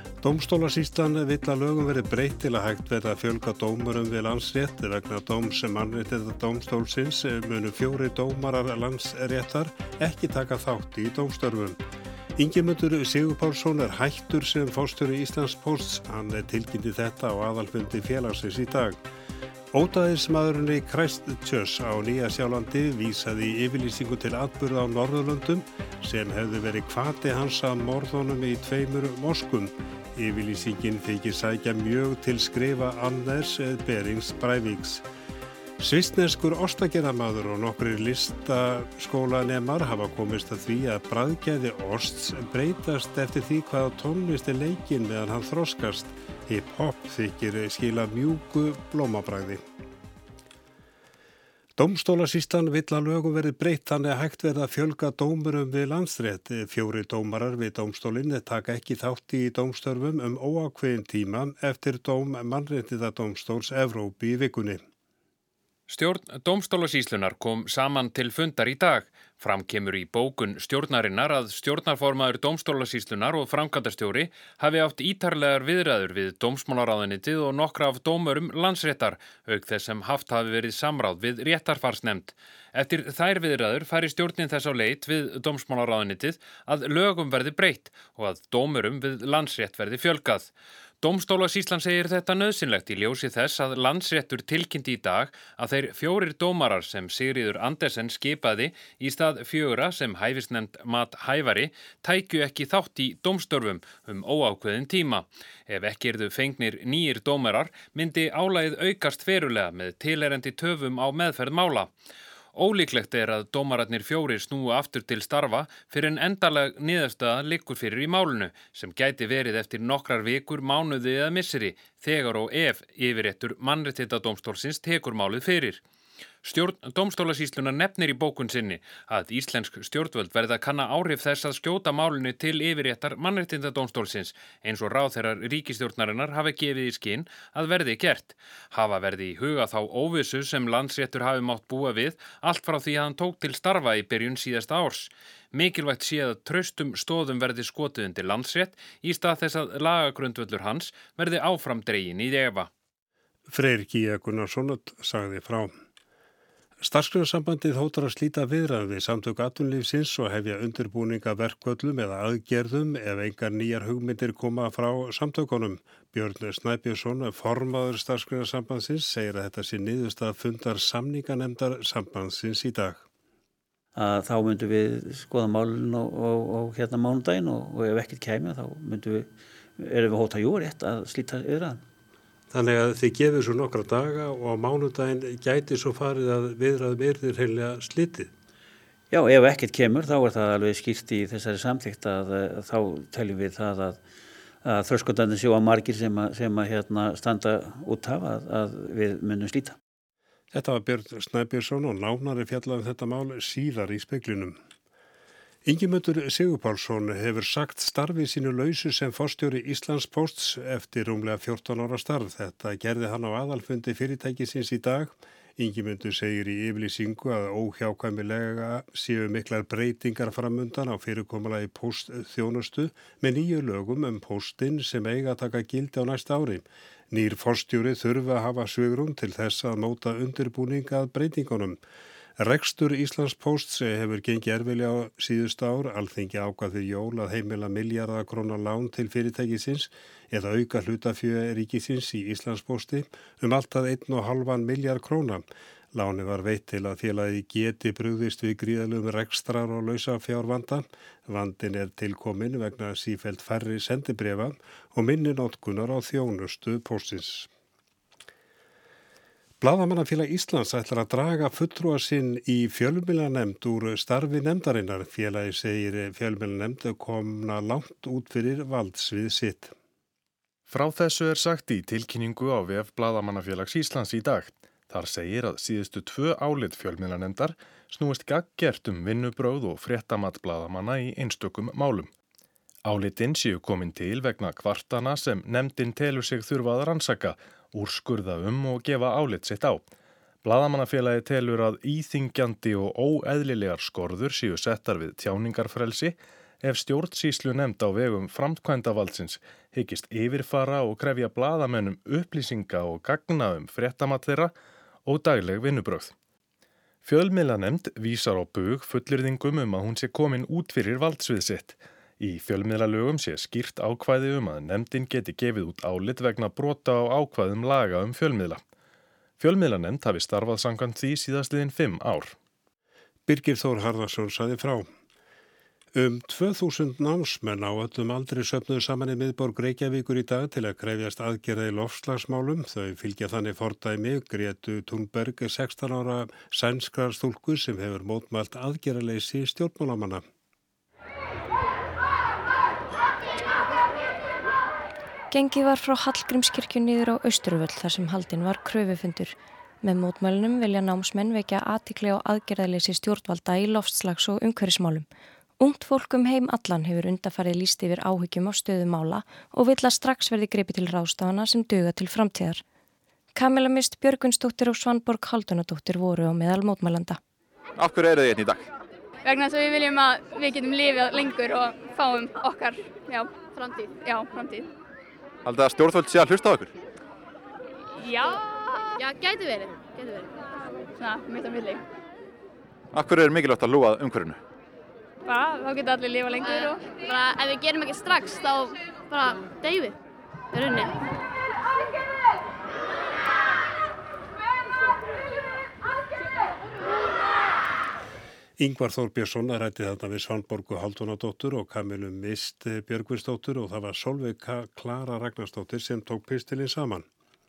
Dómstólasýslan vill að lögum verið breytt til að hægt verða að fjölga dómurum við landsrétti vegna dóms sem mannréttið dómstólsins munu fjóri dómarar landsréttar ekki taka þátt í dómstörfum. Ingemyndur Sigur Pálsson er hættur sem fórstjóri Íslandsposts. Hann er tilkynnti þetta á aðalfundi félagsins í dag. Ótaðismadurinn í Christchurch á Nýja Sjálandi vísaði yfirlýsingu til atbyrða á Norðurlöndum sem hefði verið kvati hans að morðunum í tveimur moskum. Yfirlýsingin þykir sækja mjög til skrifa Anders Berings Breivíks. Svistneskur ostagerðamadur og nokkri listaskólanemar hafa komist að því að bræðgæði osts breytast eftir því hvaða tónlist er leikin meðan hann þroskast. Hip-hop þykir skila mjúku blómabræði. Dómstólasýstan vill að lögum verið breytt þannig að hægt verða að fjölga dómurum við landsrétt. Fjóri dómarar við dómstólinni taka ekki þátti í dómstörfum um óákveðin tíma eftir dóm mannréttida dómstóls Evrópi í vikunni. Stjórn Dómstólasíslunar kom saman til fundar í dag. Framkemur í bókun stjórnarinnar að stjórnarformaður Dómstólasíslunar og framkvæmdastjóri hafi átt ítarlegar viðræður við Dómsmálaráðinitið og nokkra af dómurum landsréttar, auk þess sem haft hafi verið samráð við réttarfarsnemnd. Eftir þær viðræður færi stjórnin þess á leit við Dómsmálaráðinitið að lögum verði breytt og að dómurum við landsrétt verði fjölgað. Dómstólasíslan segir þetta nöðsynlegt í ljósi þess að landsréttur tilkynnti í dag að þeir fjórir dómarar sem Sigriður Andersen skipaði í stað fjögra sem hæfist nefnd mat hæfari tækju ekki þátt í dómstörfum um óákveðin tíma. Ef ekki erðu fengnir nýjir dómarar myndi álægið aukast ferulega með tilerendi töfum á meðferð mála. Ólíklegt er að dómararnir fjóri snúu aftur til starfa fyrir en endalag niðurstaða likur fyrir í málunu sem gæti verið eftir nokkrar vikur, mánuði eða misseri þegar og ef yfiréttur mannréttitadómstólsins tekur málið fyrir. Stjórn Dómstólasísluna nefnir í bókun sinni að Íslensk stjórnvöld verða að kanna áhrif þess að skjóta málunni til yfirréttar mannreittindadómstólsins eins og ráð þeirrar ríkistjórnarinnar hafi gefið í skinn að verði gert. Hafa verði í huga þá óvissu sem landsréttur hafi mátt búa við allt frá því að hann tók til starfa í byrjun síðasta árs. Mikilvægt sé að traustum stóðum verði skotið undir landsrétt í stað þess að lagagrundvöldur hans verði áfram dregin í defa. Freyr Gíja Gunnarsson sagði frá. Starfsgrunarsambandið hóttar að slíta viðræðum við samtök atunlífsins og hefja undirbúninga verkvöllum eða aðgerðum ef engar nýjar hugmyndir koma frá samtökunum. Björn Snæbjörnsson, formaður starfsgrunarsambandsins, segir að þetta sé niðurst að fundar samninganemdar sambandsins í dag. Að þá myndum við skoða málun og, og, og hérna mánudaginn og, og ef ekkert kemur þá myndum við, erum við hóta jú rétt að slíta viðræðum. Þannig að þið gefið svo nokkra daga og á mánudaginn gæti svo farið að viðraðum erðir heilja slitið. Já, ef ekkert kemur þá er það alveg skýrt í þessari samþygt að, að eh, þá teljum við það að, að þröskundandi sjó að margir sem að, sem að hérna, standa út af að, að við munum slíta. Þetta var Björn Snæbjörnsson og nánari fjallaði um þetta mál síðar í speklinum. Ingimöndur Sigurpálsson hefur sagt starfið sínu lausu sem fórstjóri Íslands Posts eftir rúmlega 14 ára starf. Þetta gerði hann á aðalfundi fyrirtækisins í dag. Ingimöndur segir í yflýsingu að óhjákvæmilega séu miklar breytingar framundan á fyrirkomala í postþjónustu með nýju lögum um postin sem eiga að taka gildi á næsta ári. Nýr fórstjóri þurfa að hafa svegrum til þess að móta undirbúninga að breytingunum. Rekstur Íslands Posts hefur gengið erfili á síðust ár, alþengi ákvað fyrir jól að heimila miljardakrónar lán til fyrirtækisins eða auka hlutafjöð ríkisins í Íslands Posti um alltaf 1,5 miljard krónar. Láni var veitt til að félagi geti brúðist við gríðalum rekstrar og lausa fjárvanda. Vandin er tilkomin vegna sífælt færri sendibrefa og minni notkunar á þjónustu postins. Blaðamannafélag Íslands ætlar að draga fulltrúa sinn í fjölmjölanemnd úr starfi nemdarinnar. Félagi segir fjölmjölanemnd komna langt út fyrir valdsvið sitt. Frá þessu er sagt í tilkynningu á VF Blaðamannafélags Íslands í dag. Þar segir að síðustu tvö álit fjölmjölanemndar snúist gaggjert um vinnubráð og fréttamatt blaðamanna í einstökum málum. Álitinn séu komin til vegna kvartana sem nefndin telur sig þurfað rannsaka, úrskurða um og gefa álit sitt á. Blaðamannafélagi telur að íþingjandi og óeðlilegar skorður séu settar við tjáningarfrelsi ef stjórnsíslu nefnd á vegum framtkvæmdavaldsins hyggist yfirfara og krefja bladamennum upplýsinga og gagna um fréttamatt þeirra og dagleg vinnubröð. Fjölmiðla nefnd vísar á bug fullirðingum um að hún sé komin út fyrir valdsvið sitt. Í fjölmiðlalögum sé skýrt ákvæði um að nefndin geti gefið út álit vegna brota á ákvæðum laga um fjölmiðla. Fjölmiðla nefnd hafi starfað sangant því síðastliðin fimm ár. Birgir Þór Harðarsson saði frá. Um 2000 námsmenn á öllum aldrei söpnuðu saman í miðborg Reykjavíkur í dag til að krefjast aðgerða í lofslagsmálum. Þau fylgja þannig fordæmi Gretu Thunberg, 16 ára sænskrar stúlku sem hefur mótmælt aðgerðaleysi stjórnmálamanna. Gengið var frá Hallgrímskirkju niður á Östurvöll þar sem haldinn var kröfufundur. Með mótmælunum vilja námsmenn vekja aðtikli á aðgerðaleysi stjórnvalda í loftslags og umhverfismálum. Ungt fólk um heim allan hefur undarfarið líst yfir áhyggjum á stöðumála og vill að strax verði greipi til rástafana sem döga til framtíðar. Kamila Mist Björgunsdóttir og Svanborg Haldunadóttir voru á meðal mótmælanda. Af hverju eru þið hérna í dag? Vegna þess að við viljum að við getum lifið lengur og fáum okkar já, framtíð. Já, framtíð. Haldið að stjórnvöld sé að hlusta á okkur? Já, já, gæti verið. Gæti verið. Svona, mitt á milli. Hverju er mikilvægt að lúa umhverfinu? bara, þá getur allir lifa lengur og bara ef við gerum ekki strax þá bara deyfið í rauninni. Yngvar Þór Björnsson rætti þarna við Svanborgu Haldunadóttur og Kamilu Mist Björgvinsdóttur og það var Solveig Klara Ragnarsdóttir sem tók pistilinn saman.